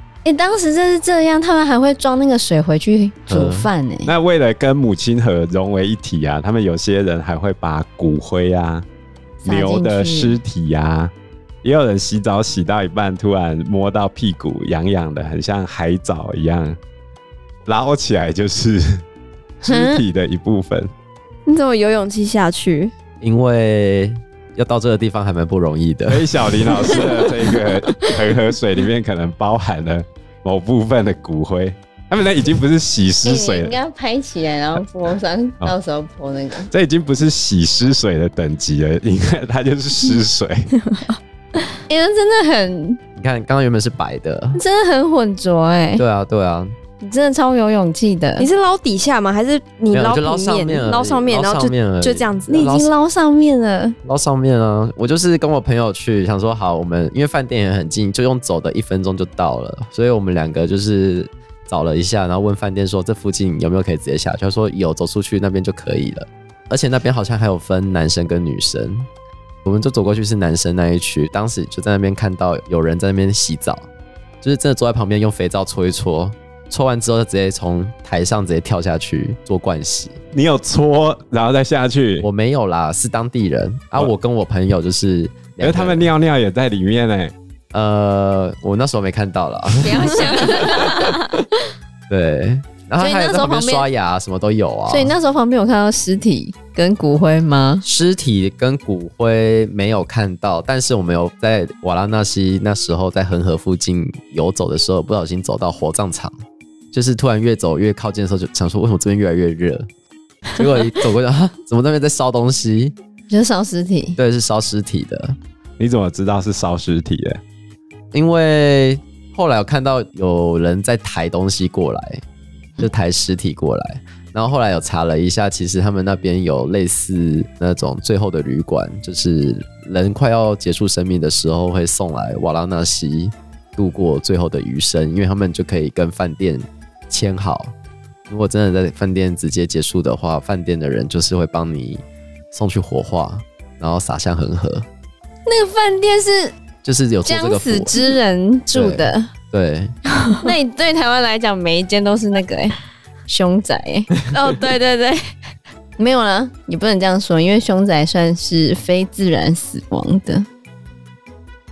哎、当时真是这样，他们还会装那个水回去嗯煮饭呢、那为了跟母亲河融为一体啊，他们有些人还会把骨灰啊、撒进去哎牛的尸体啊，也有人洗澡洗到一半，突然摸到屁股痒痒的，很像海藻一样，捞起来就是 肢体的一部分。你怎么有勇气下去？因为要到这个地方还蛮不容 易的所。以哎小林老师的这个恒河水里面可能包含了某部分的骨灰，他们那已经不是洗诶尸水你了哎应。哦该拍起来，然后泼 上，好到时候泼那个。这已经不是洗湿水的等级了，因为它就是 湿水。哎、那真的很，你看，刚刚原本是白的。真的很浑浊哎，对啊，对啊，你真的超有勇气的你。是捞底下吗？还是你没有捞就捞上平面而已，面？捞上面，然后就而已就这样子你已经捞上面了，捞上面啊！我就是跟我朋友去，想说好，我们因为饭店也很近，就用走的一分钟就到了，所以我们两个就是找了一下，然后问饭店说这附近有没有可以直接下去，他说有，走出去那边就可以了。而且那边好像还有分男生跟女生。我们就走过去是男生那一区，当时就在那边看到有人在那边洗澡，就是真的坐在旁边用肥皂搓一搓，搓完之后就直接从台上直接跳下去做盥洗。你有搓，然后再下去，我没有啦，是当地人啊，我我跟我朋友就是因两个人，为哎他们尿尿也在里面哎、呃，我那时候没看到啦。 不要想。对，然后所以他那有时在候旁边旁边刷牙，什么都有啊。所以那时候旁边有看到尸体跟骨灰吗？尸体跟骨灰没有看到，但是我们有在瓦拉纳西那时候在恒河附近游走的时候，不小心走到火葬场，就是突然越走越靠近的时候，就想说为什么这边越来越热， 结果一走过去，啊，怎么那边在烧东西？就是烧尸体。对，是烧尸体的，你怎么知道是烧尸体的？因为后来我看到有人在抬东西过来，就抬尸体过来。然后后来有查了一下，其实他们那边有类似那种最后的旅馆，就是人快要结束生命的时候会送来瓦拉纳西度过最后的余生，因为他们就可以跟饭店签好，如果真的在饭店直接结束的话，饭店的人就是会帮你送去火化，然后撒向恒河，那个饭店是就是有做这将个服死务。之人住的，对，那你对台湾来讲，每一间都是那个、欸、凶宅、欸。 哦，对对对，没有啦，你不能这样说，因为凶宅算是非自然死亡的。